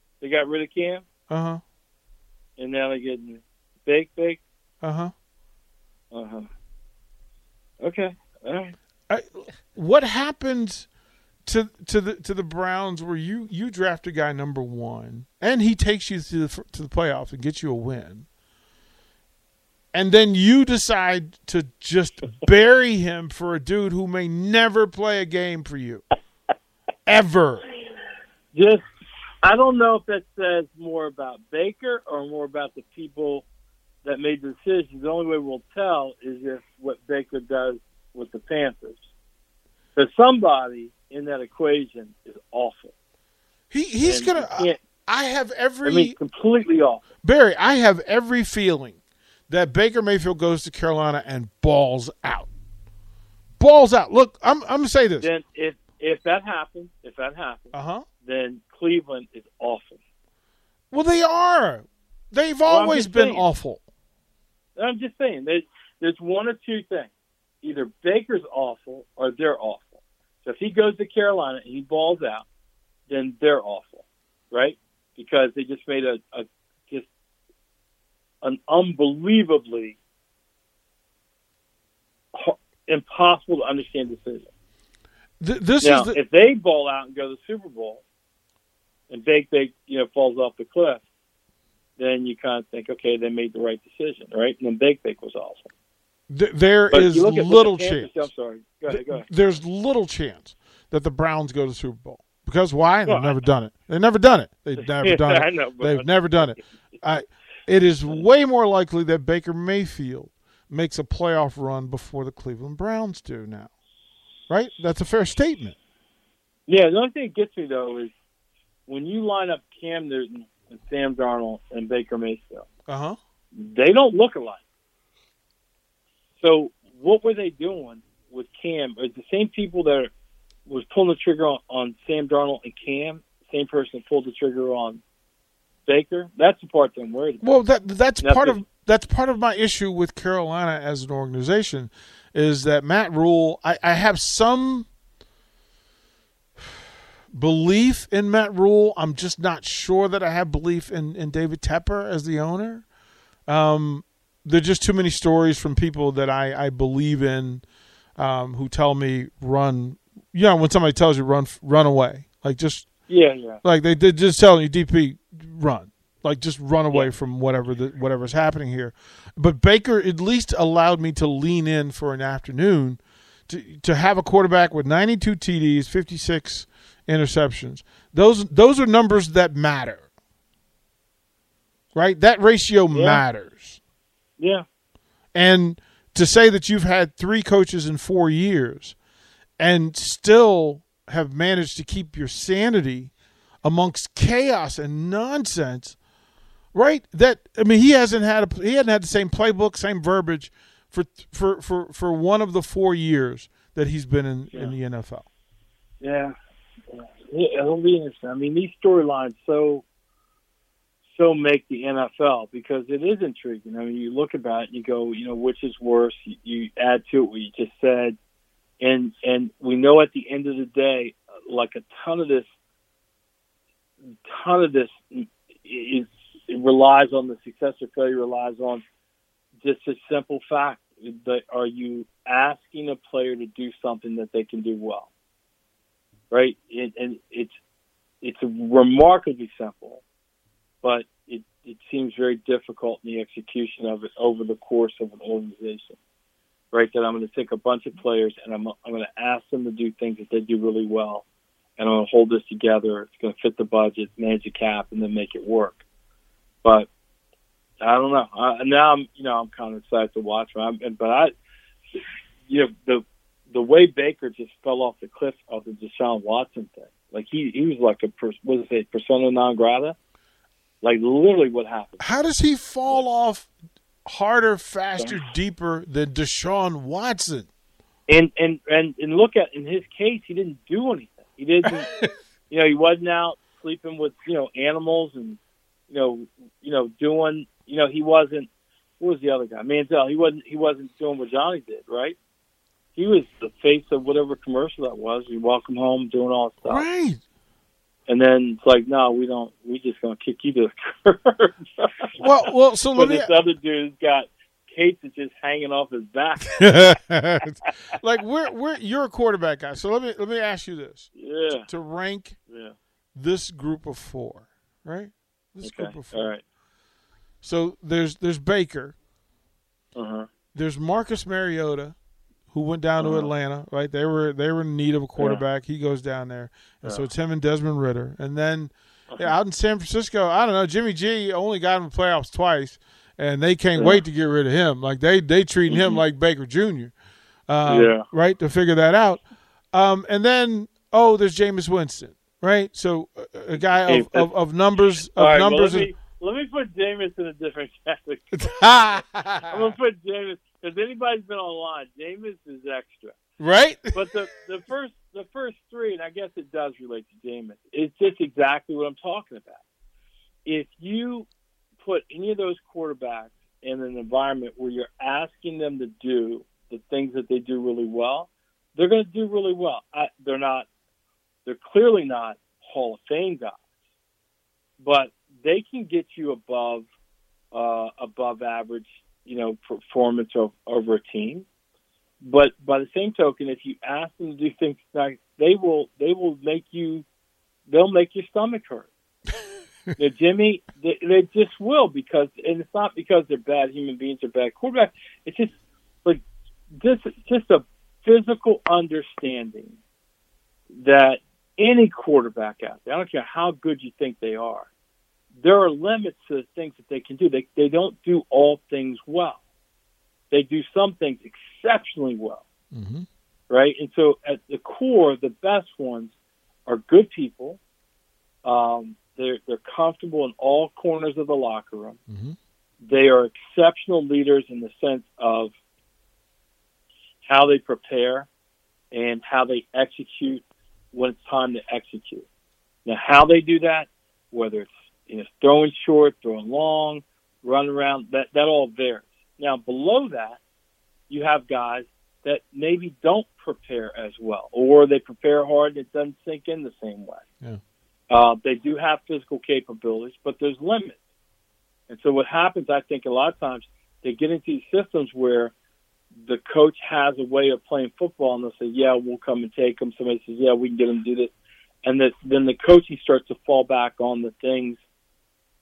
They got rid of Cam, Uh huh. and now they're getting Big, Big. Uh huh. Uh huh. Okay. All right. I, what happened to to the to the Browns where you you draft a guy number one and he takes you to the to the playoffs and gets you a win, and then you decide to just bury him for a dude who may never play a game for you, ever. Just, I don't know if that says more about Baker or more about the people that made the decisions. The only way we'll tell is if what Baker does with the Panthers. Because somebody in that equation is awful. He he's And gonna. you I have every. I mean, completely awful. Barry. I have every feeling that Baker Mayfield goes to Carolina and balls out. Balls out. Look, I'm I'm gonna say this. Then if if that happens, if that happens, Uh huh. then Cleveland is awful. Well, they are. They've Well, always been saying. awful. I'm just saying there's there's one or two things. Either Baker's awful or they're awful. So if he goes to Carolina and he balls out, then they're awful, right? Because they just made a, a just an unbelievably impossible to understand decision. Th- this now, is the, if they ball out and go to the Super Bowl, and Bake Bake you know falls off the cliff, then you kind of think, okay, they made the right decision, right? And then Bake Bake was awesome. Th- there But is little chance. I'm sorry. Go ahead. Go ahead. There's little chance that the Browns go to the Super Bowl because why? They've Well, never done it. They've never done it. They've never done it. know, They've never done it. I. It is way more likely that Baker Mayfield makes a playoff run before the Cleveland Browns do now. Right? That's a fair statement. Yeah, the only thing that gets me though is when you line up Cam Newton and Sam Darnold and Baker Mayfield, Uh huh. they don't look alike. So what were they doing with Cam? Is the same people that was pulling the trigger on, on Sam Darnold and Cam, same person that pulled the trigger on Baker? That's the part that I'm worried about. Well, that that's part of that's part of my issue with Carolina as an organization is that Matt Rhule. I, I have some belief in Matt Rhule. I'm just not sure that I have belief in, in David Tepper as the owner. Um, there are just too many stories from people that I, I believe in um, who tell me run. You know, when somebody tells you run, run away. Like just Yeah, yeah. like they did just telling you DP run. Like just run away Yeah. from whatever the whatever's happening here. But Baker at least allowed me to lean in for an afternoon to to have a quarterback with 92 TDs, 56 interceptions. Those those are numbers that matter. Right? That ratio Yeah. matters. Yeah. And to say that you've had three coaches in four years and still have managed to keep your sanity amongst chaos and nonsense, right? That I mean, he hasn't had a, he hadn't had the same playbook, same verbiage for for for for one of the four years that he's been in, in the NFL. Yeah. yeah. It'll be interesting. I mean, these storylines so so make the NFL because it is intriguing. I mean, you look about it and you go, you know, which is worse? You, you add to it what you just said, and and we know at the end of the day, like a ton of this, ton of this is it relies on the success or failure relies on just a simple fact that are you asking a player to do something that they can do well right? And, and it's it's remarkably simple, but it seems very difficult in the execution of it over the course of an organization, right? That I'm going to take a bunch of players and I'm I'm going to ask them to do things that they do really well, and I'm going to hold this together. It's going to fit the budget, manage the cap, and then make it work. But I don't know. I, now I'm you know I'm kind of excited to watch, I'm, but I you know the the way Baker just fell off the cliff of the Deshaun Watson thing. Like he he was like a is it persona non grata. Like literally what happened. How does he fall off harder, faster, deeper than Deshaun Watson? And and and and look at in his case, he didn't do anything. He didn't. you know, he wasn't out sleeping with you know animals and you know you know doing you know he wasn't. What was the other guy? Manziel. He wasn't. He wasn't doing what Johnny did, right? He was the face of whatever commercial that was. We welcome home, doing all stuff. Right. And then it's like, no, we don't. We just gonna kick you to the curb. Well, well. So let me. this other dude's got Kate's is just hanging off his back. like we're we're you're a quarterback guy. So let me let me ask you this: Yeah, to rank yeah. this group of four, right? This Okay, group of four. all right. So there's there's Baker, Uh huh. there's Marcus Mariota, who went down to Uh-huh. Atlanta. Right, they were they were in need of a quarterback. He goes down there, and so it's him and Desmond Ridder, and then Uh-huh. yeah, out in San Francisco, I don't know. Jimmy G only got him the playoffs twice, and they can't Yeah. wait to get rid of him. Like they they treating him Mhm. like Baker Jr. Um, Yeah. Right to figure that out, um, and then oh, there's Jameis Winston. Right, so a guy of, of, of numbers of right. Well, numbers. let me let me put Jameis in a different category. I'm gonna put Jameis because anybody's been online. Jameis is extra. right? but the the first the first three, and I guess it does relate to Jameis. It's just exactly what I'm talking about. If you put any of those quarterbacks in an environment where you're asking them to do the things that they do really well, they're going to do really well. I, they're not. They're clearly not Hall of Fame guys, but they can get you above uh, above average, you know, performance of, over a team. But by the same token, if you ask them to do things like they will, they will make you, they'll make your stomach hurt. now, Jimmy, they, they just will because, and it's not because they're bad human beings or bad quarterbacks. It's just like this, just a physical understanding that any quarterback out there, I don't care how good you think they are, there are limits to the things that they can do. They they don't do all things well. They do some things exceptionally well, mm-hmm. right? And so, at the core, the best ones are good people. Um, they're they're comfortable in all corners of the locker room. Mm-hmm. They are exceptional leaders in the sense of how they prepare and how they execute when it's time to execute. Now, how they do that, whether it's you know throwing short, throwing long, run around, that that all varies. Now, below that, you have guys that maybe don't prepare as well, or they prepare hard and it doesn't sink in the same way. Yeah. Uh, they do have physical capabilities, but there's limits. And so what happens, I think, a lot of times they get into these systems where the coach has a way of playing football, and they'll say, "Yeah, we'll come and take them." Somebody says, "Yeah, we can get them to do this," and that then the coaching starts to fall back on the things